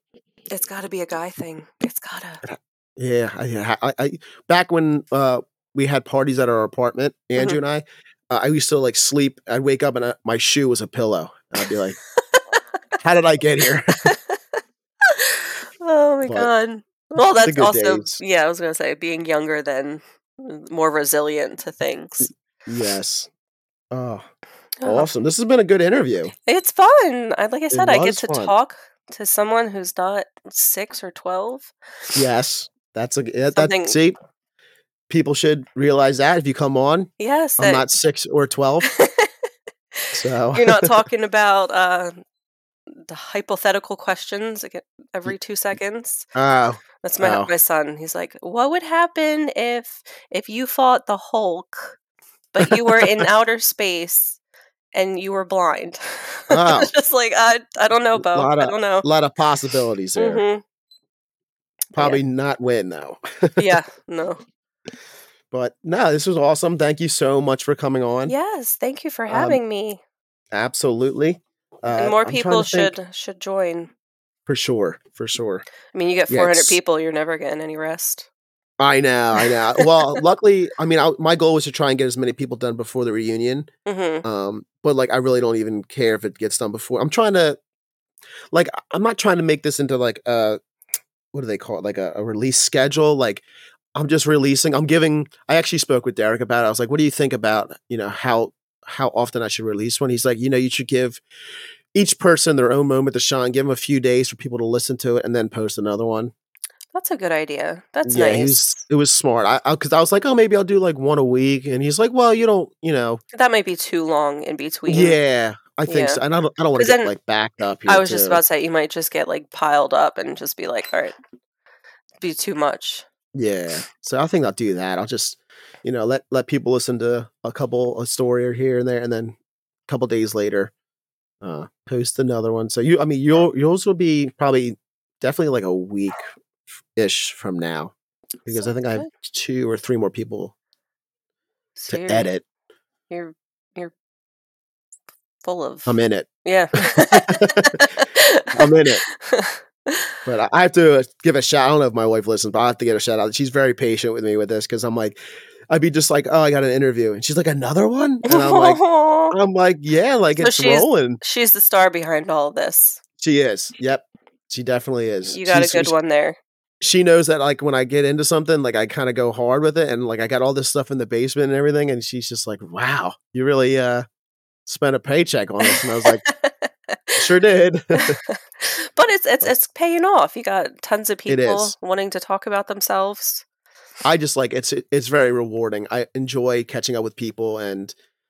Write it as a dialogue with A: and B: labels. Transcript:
A: it's gotta be a guy thing it's gotta
B: uh, Yeah, I, I, I back when uh, we had parties at our apartment,
A: Mm-hmm.
B: Andrew and I, uh, I used to like sleep. I'd wake up and uh, my shoe was a pillow. And I'd be like, "How did I get here?"
A: oh my
B: But
A: god well
B: the
A: that's
B: good
A: also
B: days.
A: yeah i was gonna say being younger than mm, more resilient to things
B: yes. Oh,
A: Oh,
B: awesome! This has been a good interview.
A: it's fun I, like i said i get
B: was
A: to
B: fun.
A: talk to someone who's not six or 12
B: Yes, that's a yeah,
A: Something-
B: that. See, people should realize that if you come on,
A: yes
B: I'm
A: that-
B: not six or twelve. So
A: You're not talking about uh, the hypothetical questions ag- every
B: Mm.
A: two seconds.
B: Oh,
A: That's my
B: Oh.
A: my son. He's like, "What would happen if if you fought the Hulk, but you were in outer space and you were blind?"
B: Oh.
A: Just like I I don't know, Bo.
B: Lotta-
A: I don't know.
B: a lot of possibilities there.
A: Mhm.
B: Probably not win though.
A: Yeah, no.
B: But no, this was awesome. Thank you so much for coming on.
A: Yes, thank you for
B: Um,
A: having me.
B: Absolutely. Uh,
A: And more
B: I'm trying
A: people
B: to think-
A: should should join.
B: for sure, for sure.
A: I mean, you get
B: Yeah,
A: 400
B: it's-
A: people, you're never getting any rest.
B: I know, I know. well, luckily, I mean, I, my goal was to try and get as many people done before the reunion.
A: hmm
B: Um, but like, I really don't even care if it gets done before. I'm trying to, like, I- I'm not trying to make this into like a, what do they call it? Like a, a release schedule. Like, I'm just releasing. I'm giving. I actually spoke with Derek about it. I was like, "What do you think about you know how how often I should release one?" He's like, "You know, you should give each person their own moment to shine. Give them a few days for people to listen to it, and then post another one."
A: That's a good idea. That's
B: yeah,
A: nice.
B: he was. It was smart. I because I, was like, "Oh, maybe I'll do like one a week," and he's like, "Well, you don't. You know,
A: That might be too long in between.
B: yeah." I think
A: Yeah.
B: so. And I don't, I don't want
A: 'Cause
B: to get
A: then-
B: like backed up here.
A: I was just
B: too.
A: about to say you might just get like piled up and just be like, all right, be too much.
B: Yeah. So I think I'll do that. I'll just, you know, let let people listen to a couple a story or here and there, and then a couple days later, uh, post another one. So you, I mean, your yours will be probably definitely like a week ish from now because I
A: Sounds
B: think I have
A: good.
B: two or three more people
A: So
B: to
A: you're,
B: edit.
A: You're you're full of
B: I'm in it.
A: yeah.
B: I'm in it. But I- I have to give a shout. I don't know if my wife listens, but I have to give a shout out. She's very patient with me with this because I'm like, I'd be just like, oh, I got an interview, and she's like, another one, and I'm like, "Oh." I'm like, yeah, like
A: So
B: it's
A: she's-
B: rolling.
A: She's the star behind all of this.
B: She is. Yep. She definitely is.
A: You got
B: She's-
A: a good one there.
B: She knows that like when I get into something, like I kind of go hard with it, and like I got all this stuff in the basement and everything, and she's just like, wow, you really uh spent a paycheck on this, and I was like, sure did.
A: but it's it's it's paying off. You got tons of
B: It
A: people
B: is.
A: wanting to talk about themselves.
B: I just like it's it's very rewarding. I enjoy catching up with people, and